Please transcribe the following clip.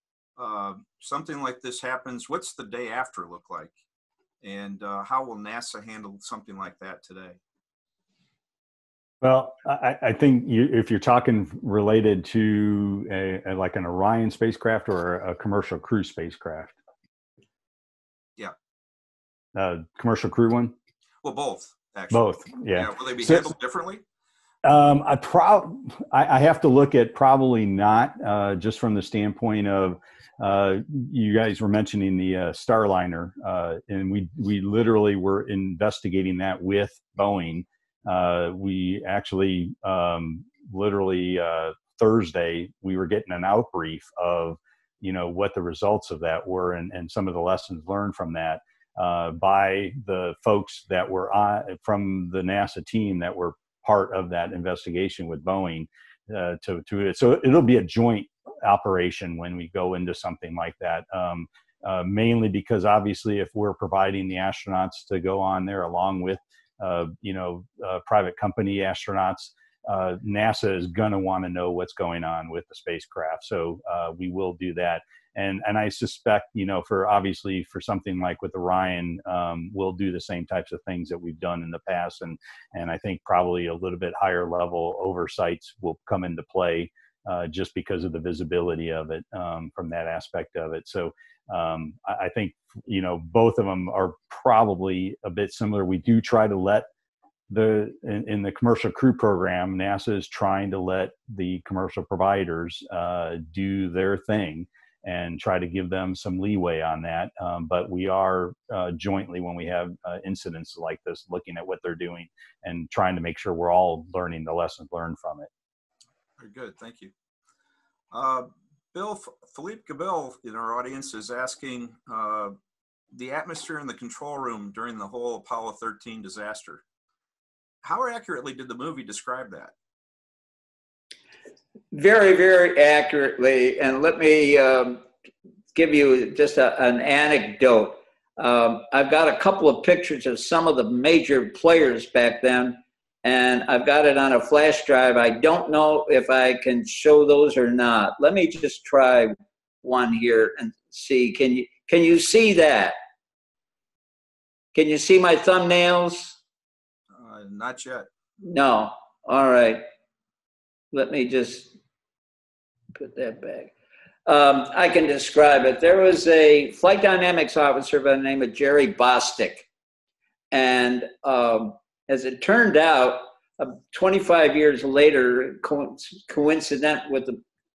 uh, something like this happens, what's the day after look like? And uh, how will NASA handle something like that today? Well, I, I think you, if you're talking related to a, a, like an Orion spacecraft or a commercial crew spacecraft. Yeah. Uh, commercial crew one. Well, both actually. Both, yeah. yeah will they be so, handled differently? Um, I proud. I, I, have to look at probably not, uh, just from the standpoint of uh, you guys were mentioning the uh, Starliner, uh, and we we literally were investigating that with Boeing uh, we actually um, literally uh, Thursday we were getting an outbrief of you know what the results of that were and, and some of the lessons learned from that uh, by the folks that were on from the NASA team that were part of that investigation with Boeing uh, to to it. So it'll be a joint operation when we go into something like that. Um, uh, mainly because obviously, if we're providing the astronauts to go on there along with you know, uh, private company astronauts, uh, NASA is going to want to know what's going on with the spacecraft. So uh, we will do that. And, and I suspect, you know, for obviously for something like with Orion, um, we'll do the same types of things that we've done in the past. And, and I think probably a little bit higher level oversights will come into play uh, just because of the visibility of it um, from that aspect of it. So um, I, I, think you know both of them are probably a bit similar. We do try to let the in, in the commercial crew program, NASA is trying to let the commercial providers uh, do their thing and try to give them some leeway on that. Um, but we are uh, jointly, when we have uh, incidents like this, looking at what they're doing and trying to make sure we're all learning the lessons learned from it. Very good. Thank you. Uh, Bill, Philippe Gabil in our audience is asking uh, the atmosphere in the control room during the whole Apollo 13 disaster. How accurately did the movie describe that? Very, very accurately. And let me um, give you just a, an anecdote. Um, I've got a couple of pictures of some of the major players back then, and I've got it on a flash drive. I don't know if I can show those or not. Let me just try one here and see. Can you can you see that? Can you see my thumbnails? Uh, not yet. No. All right. Let me just put that back. Um, I can describe it. There was a flight dynamics officer by the name of Jerry Bostick. And um, as it turned out, uh, 25 years later, co- coincident with the